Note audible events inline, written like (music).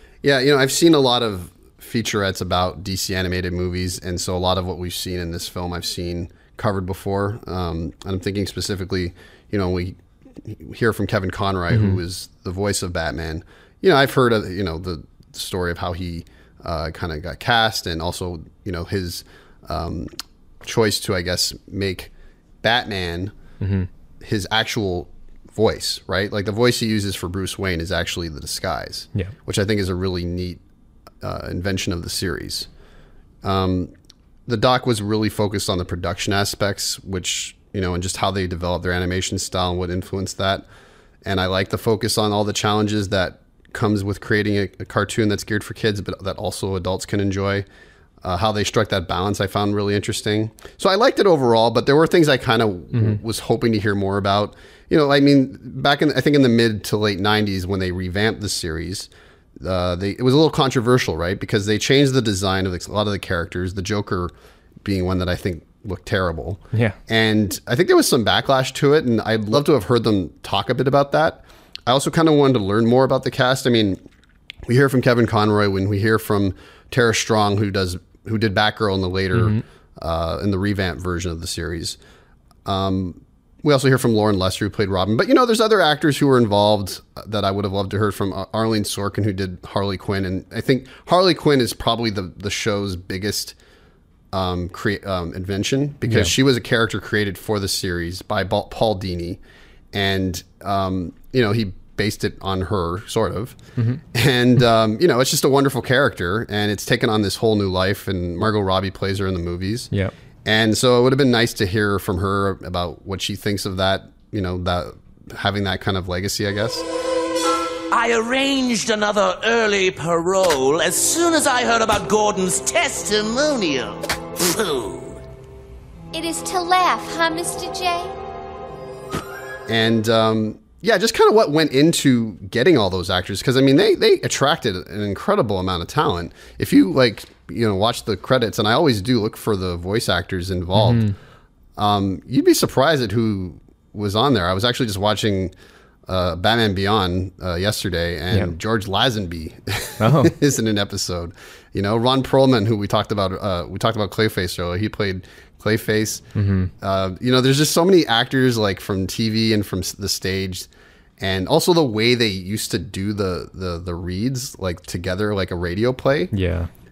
Yeah, you know, I've seen a lot of featurettes about DC animated movies, and so a lot of what we've seen in this film, I've seen covered before. Um, and I'm thinking specifically, you know, we hear from Kevin Conroy, Mhm. who is the voice of Batman. You know, I've heard of you know the story of how he uh, kind of got cast, and also you know his um, choice to, I guess, make Batman Mhm. his actual voice, right? Like the voice he uses for Bruce Wayne is actually the disguise, Yeah. which I think is a really neat uh, invention of the series. Um, the doc was really focused on the production aspects, which you know, and just how they developed their animation style and what influenced that. And I like the focus on all the challenges that comes with creating a, a cartoon that's geared for kids, but that also adults can enjoy. Uh, how they struck that balance, I found really interesting. So I liked it overall, but there were things I kind of Mhm. was hoping to hear more about. You know, I mean, back in I think in the mid to late '90s when they revamped the series, uh, they it was a little controversial, right? Because they changed the design of a lot of the characters. The Joker being one that I think looked terrible. Yeah. And I think there was some backlash to it, and I'd love to have heard them talk a bit about that. I also kind of wanted to learn more about the cast. I mean, we hear from Kevin Conroy when we hear from Tara Strong, who does who did Batgirl in the later Mhm. uh, in the revamp version of the series. Um, we also hear from Loren Lester, who played Robin. But you know, there's other actors who were involved that I would have loved to heard from. Uh, Arlene Sorkin, who did Harley Quinn, and I think Harley Quinn is probably the the show's biggest um, um, invention because Yeah. she was a character created for the series by Ba- Paul Dini, and um, you know he based it on her, sort of. Mhm. And um, you know, it's just a wonderful character, and it's taken on this whole new life. And Margot Robbie plays her in the movies. Yeah. And so it would have been nice to hear from her about what she thinks of that. You know, that having that kind of legacy, I guess. I arranged another early parole as soon as I heard about Gordon's testimonial. Pooh. It is to laugh, huh, Mr. J? and um, yeah, just kind of what went into getting all those actors because I mean they they attracted an incredible amount of talent. If you like you know watch the credits, and I always do look for the voice actors involved, Mhm. um, you'd be surprised at who was on there. I was actually just watching. Uh, Batman Beyond uh, yesterday, and Yeah. George Lazenby Oh. (laughs) is in an episode. You know, Ron Perlman, who we talked about, uh, we talked about Clayface earlier. He played Clayface. Mhm. Uh, you know, there's just so many actors like from TV and from the stage, and also the way they used to do the the the reads like together, like a radio play. Yeah.